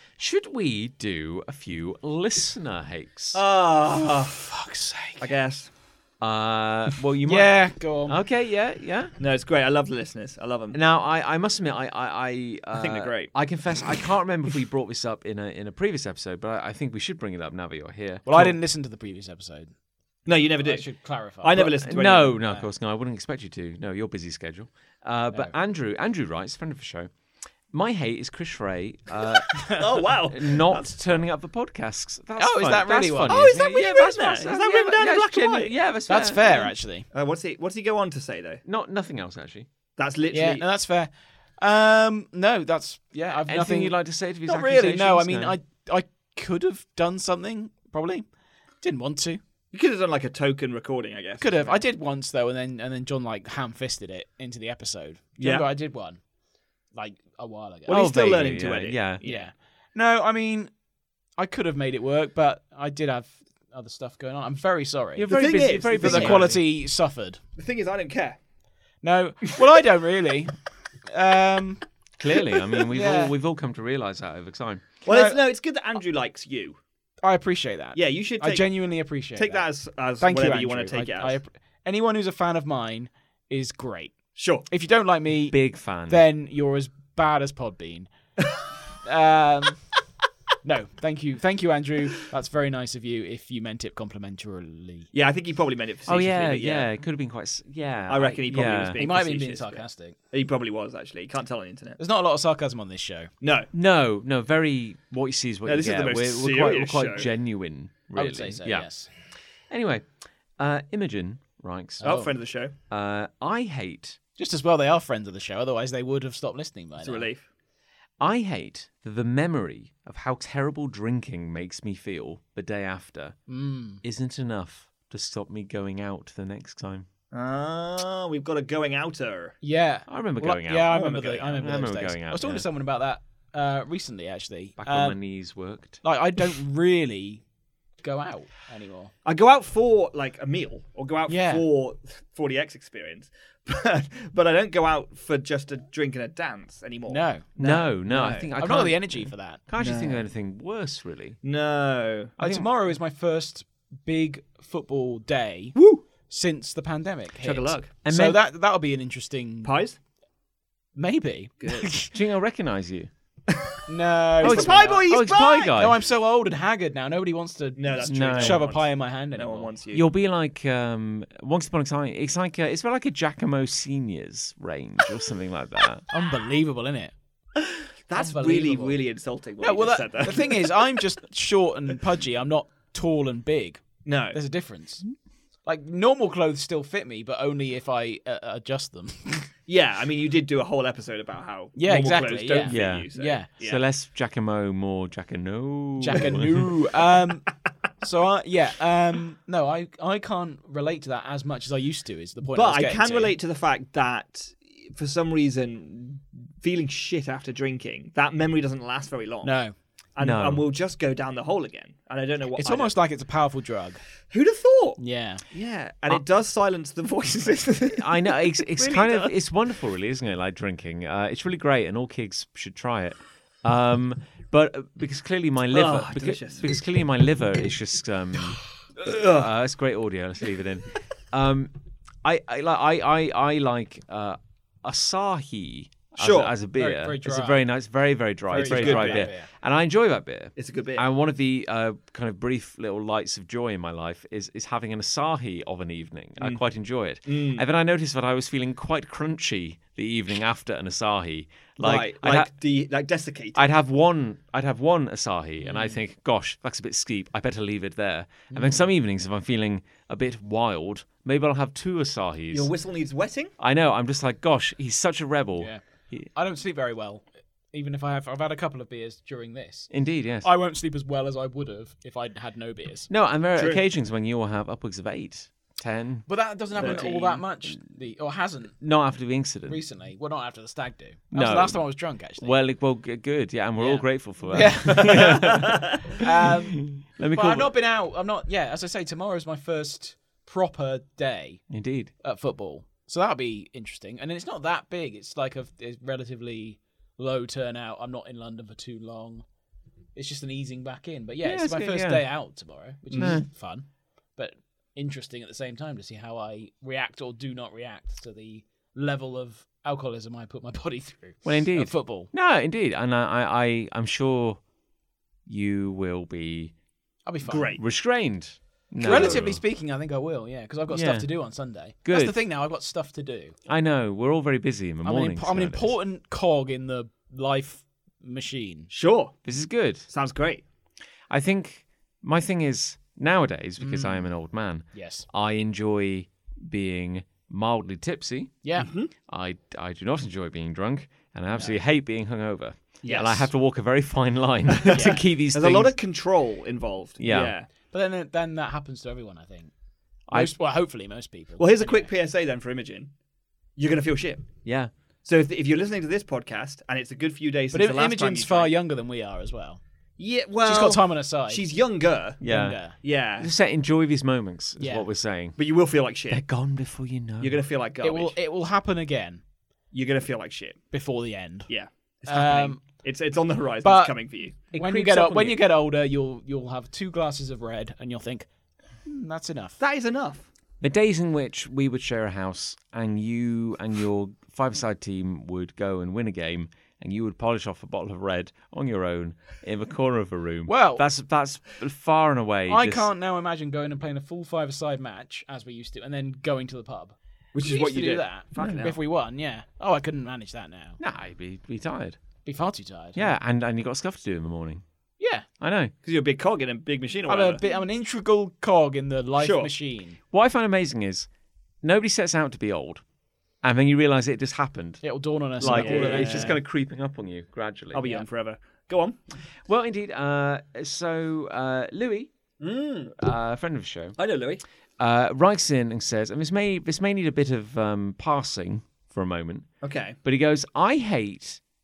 Should we do a few listener hates? Ah, Fuck's sake. I guess. Uh, well, you might. Yeah, go on. Okay, yeah, yeah. No, it's great. I love the listeners. I love them. Now, I, I must admit, I I I, uh, think they're great. I confess, I can't remember if we brought this up in a in a previous episode, but I, I think we should bring it up now that you're here. well, I didn't listen to the previous episode. No, you never do. I should clarify. I never listened to any no, of them. no, of course, no. I wouldn't expect you to. No, your busy schedule. Uh, But Andrew, Andrew writes, friend of the show. My hate is Chris Ray uh, Oh, wow. not turning up for podcasts. That's Oh, is fun- that that's really what- funny, Oh, is isn't that it? really yeah, written that's, there? that's, Is that written down in yeah, black and genu- white? Yeah, that's fair. That's fair, actually. Uh, what's he? What's he go on to say though? Not nothing else actually. That's Yeah, literally. no, that's fair. Um, no, that's yeah. I've Anything nothing you'd like to say to these? Not really. No, I accusations? mean, I I could have done something probably. Didn't want to. you could have done like a token recording, I guess. Could have. I did once though, and then and then John like ham fisted it into the episode. Do you Yeah. remember I did one like a while ago. Oh, Well, he's Oh, still vaguely, learning to yeah, edit. Yeah. yeah. No, I mean, I could have made it work, but I did have other stuff going on. I'm very sorry. You're that very thing busy. is, you're very the busy. the yeah. quality suffered. The thing is, I don't care. No, well, I don't really. Um, Clearly, I mean, we've Yeah. all we've all come to realise that over time. Well, No. it's, no, it's good that Andrew likes you. I appreciate that. Yeah, you should I take, genuinely appreciate take that that. as, as Thank whatever you, you want to Andrew. take it I- as. I- anyone who's a fan of mine is great. Sure. If you don't like me, Big fan. then you're as bad as Podbean. um, no, thank you, thank you, Andrew. That's very nice of you. If you meant it complimentarily, Yeah, I think he probably meant it. oh facetiously, yeah, but yeah. It could have been quite. s- Yeah. I reckon he probably yeah. was being. he might have been being facetious, but- sarcastic. He probably was actually. You can't tell on the internet. There's not a lot of sarcasm on this show. No. No, no, very what you see is what No, you this is get. the most we're, we're quite, we're serious quite show. genuine, really. I would say so. Yeah. Yes. Anyway, uh, Imogen writes, Oh, friend of the show. uh, I hate, Just as well they are friends of the show, otherwise they would have stopped listening by It's a now. relief. I hate that the memory of how terrible drinking makes me feel the day after Mm. isn't enough to stop me going out the next time. Ah, we've got a going outer. Yeah. I remember Well, going out. Yeah, I remember remember. the- going I remember, out. I those remember days. going I out, was talking yeah. to someone about that uh, recently, actually. Back Um, on my knees worked. like I don't really go out anymore. I go out for like a meal or go out Yeah. for for the X experience, but, but I don't go out for just a drink and a dance anymore. No, No, no, I think I I've can't, not got the energy for that. can't actually think of anything worse, really. No. Uh, tomorrow is my first big football day Woo! since the pandemic. Chug a hit. lug. And so then- that that'll be an interesting Pies? maybe. Do you think I recognise you? No, Oh, it's Pie Boy! He's oh, it's Pie back! Guy. No, I'm so old and haggard now. Nobody wants to No, that's s- true. No. one shove a wants- pie in my hand anymore. No one wants you. You'll be like um, Once Upon a Time. It's like a, it's about like a Giacomo Seniors range or something like that. Unbelievable, isn't it? That's really, Unbelievable. really insulting. What No, you well, just that, said the there. thing is, I'm just short and pudgy. I'm not tall and big. no. There's a difference. Like normal clothes still fit me, but only if I uh, adjust them. Yeah, I mean, you did do a whole episode about how Yeah, normal exactly, clothes don't yeah. fit Yeah. you. So, Yeah. So less Giacomo, more Giacomo. Jack and new. Um, so I, yeah, um, no, I I can't relate to that as much as I used to. Is the point? But was I getting can to. relate to the fact that for some reason, feeling shit after drinking, that memory doesn't last very long. No, And, No. and we'll just go down the hole again. And I don't know what. it's I don't- almost like it's a powerful drug. Who'd have thought? Yeah, Yeah. And it does silence the voices. I know it's, it's Really kind does. of it's wonderful, really, isn't it? Like drinking, uh, it's really great, and all kids should try it. Um, but uh, because clearly my liver, Oh, becau- delicious. because, clearly my liver is just um, uh, it's great audio. Let's leave it in. Um, I, I like I I, I like uh, Asahi. As Sure. a, as a beer, very it's a dry. very nice, very very dry, it's Very very good dry beer. beer. Yeah. and I enjoy that beer. It's a good beer. And one of the uh, kind of brief little lights of joy in my life is is having an Asahi of an evening. I quite enjoy it. And then I noticed that I was feeling quite crunchy the evening after an Asahi. Like, right. I'd, Like, ha- de- like desiccated. I'd have one, I'd have one Asahi, and I think, gosh, that's a bit steep. I better leave it there. And then some evenings, if I'm feeling a bit wild, maybe I'll have two Asahis. Your whistle needs wetting. I know. I'm just like, gosh, he's such a rebel. yeah. I don't sleep very well, even if I have. I've had a couple of beers during this. Indeed, yes. I won't sleep as well as I would have if I'd had no beers. no, and there are occasions when you will have upwards of eight, ten. But that doesn't happen all that much, the, or hasn't Not after the incident. recently. Well, not after the stag do. That was No. the last time I was drunk, actually. Well, it- well, g- good, yeah, and we're all Yeah. grateful for that. um, Let me but call. I've not been out. I'm not. Yeah, as I say, tomorrow is my first proper day Indeed, at football, so that'll be interesting. And it's not that big. It's like a, a relatively low turnout. I'm not in London for too long. It's just an easing back in. But yeah, Yeah, it's, it's my good, first yeah. day out tomorrow, which is Mm. fun, but interesting at the same time to see how I react or do not react to the level of alcoholism I put my body through. Well, indeed. at football. no, indeed, and I, I, I I'm sure you will be I'll be fine. Great. restrained. No. Relatively speaking, I think I will. Yeah, because I've got Yeah. stuff to do on Sunday. That's Good. the thing now. I've got stuff to do. I know we're all very busy in the I'm an, morning. imp- I'm an nowadays. important cog in the life machine. Sure. This is good. Sounds great. I think my thing is nowadays because Mm. I am an old man. Yes. I enjoy being mildly tipsy. Yeah. Mm-hmm. I, I do not enjoy being drunk, and I absolutely hate being hungover. Yes. And I have to walk a very fine line to keep these There's things. a lot of control involved. Yeah. But then then that happens to everyone, I think. I- Most, well, hopefully most people. Well, here's a quick PSA then for Imogen. You're going to feel shit. yeah. So if, if you're listening to this podcast and it's a good few days but since Im- the last time Imogen's you far drank- younger than we are as well. yeah, well, She's got time on her side. She's younger. Yeah. younger. Yeah, Just say enjoy these moments is uh, Yeah. what we're saying. but you will feel like shit. They're gone before you know. You're going to feel like garbage. It will it will happen again You're going to feel like shit. before the end. Yeah, it's Um, happening. It's it's on the horizon. but- it's coming for you. when you creeps get up o- on when you. you get older, you'll you'll have two glasses of red and you'll think "Hmm, that's enough. That is enough. the days in which we would share a house and you and your five-side team would go and win a game and you would polish off a bottle of red on your own in the corner of a room. Well- that's that's far and away. I just- can't now imagine going and playing a full five-a-side match as we used to, and then going to the pub. Which we is what used to you do did. that Fucking if hell. we won. Yeah. Oh, I couldn't manage that now. Nah, I'd be, be tired. Be far too tired. Yeah, and and you got stuff to do in the morning. Yeah. I know. Because you're a big cog in a big machine. Or I'm whatever. a bit, I'm an integral cog in the life Sure. machine. What I find amazing is nobody sets out to be old, and then you realise it just happened. It'll dawn on us. Like and all of it's that. just kind of creeping up on you gradually. I'll be young forever. Go on. Well, indeed. Uh, so, uh, Louis, uh, a friend of the show, I know, Louis. uh, writes in and says, and this may this may need a bit of um, passing for a moment, Okay. but he goes, "I hate